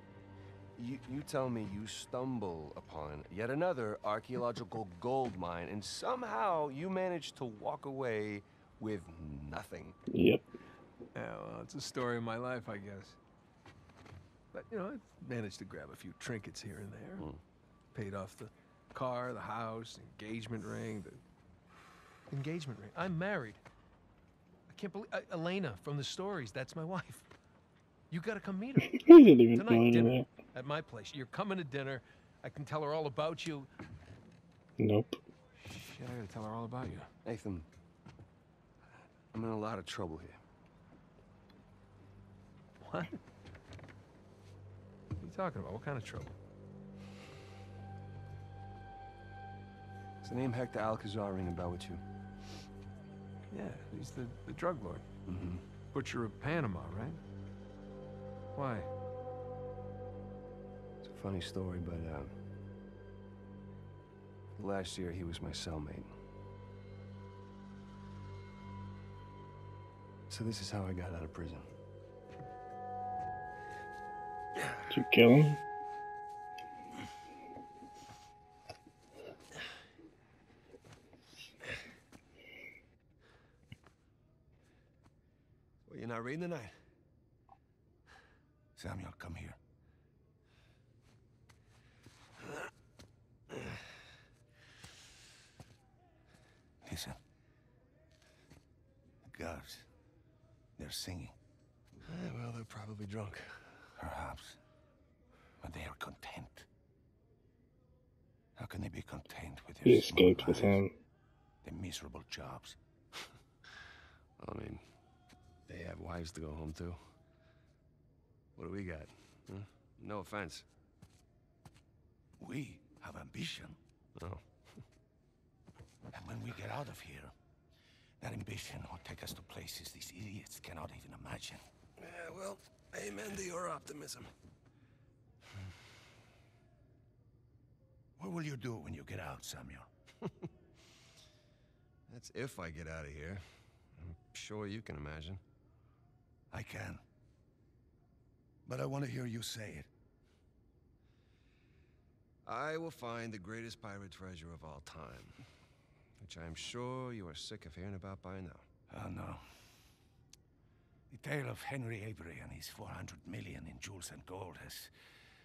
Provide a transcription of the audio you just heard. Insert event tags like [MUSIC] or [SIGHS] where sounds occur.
You, you tell me you stumble upon yet another archaeological [LAUGHS] gold mine, and somehow you manage to walk away with nothing. Yep. Yeah, well, it's a story of my life, I guess. But, you know, I managed to grab a few trinkets here and there. Hmm. Paid off the car, the house, engagement ring, the engagement ring. I'm married. I can't believe uh, Elena from the stories. That's my wife. You got to come meet her I didn't even know tonight. Dinner that. at my place. You're coming to dinner. I can tell her all about you. Nope. Shit, I got to tell her all about you. Nathan, I'm in a lot of trouble here. What? What are you talking about? What kind of trouble? Does the name Hector Alcazar ring a bell with you? Yeah, he's the, the drug lord. Mm-hmm. Butcher of Panama, right? Why? It's a funny story, but uh, last year he was my cellmate. So this is how I got out of prison. Did you kill him? Well, you're not. Samuel, come here. Listen. The guards. They're singing. Eh, well, they're probably drunk. Perhaps. But they are content. How can they be content with their He small escaped with him. Their miserable jobs. [LAUGHS] I mean, they have wives to go home to. What do we got? Huh? No offense. We have ambition. No. Oh. [LAUGHS] And when we get out of here, that ambition will take us to places these idiots cannot even imagine. Yeah, well, amen to your optimism. [SIGHS] What will you do when you get out, Samuel? [LAUGHS] That's if I get out of here. I'm sure you can imagine. I can. But I want to hear you say it. I will find the greatest pirate treasure of all time, which I am sure you are sick of hearing about by now. Oh, no. The tale of Henry Avery and his 400 million in jewels and gold has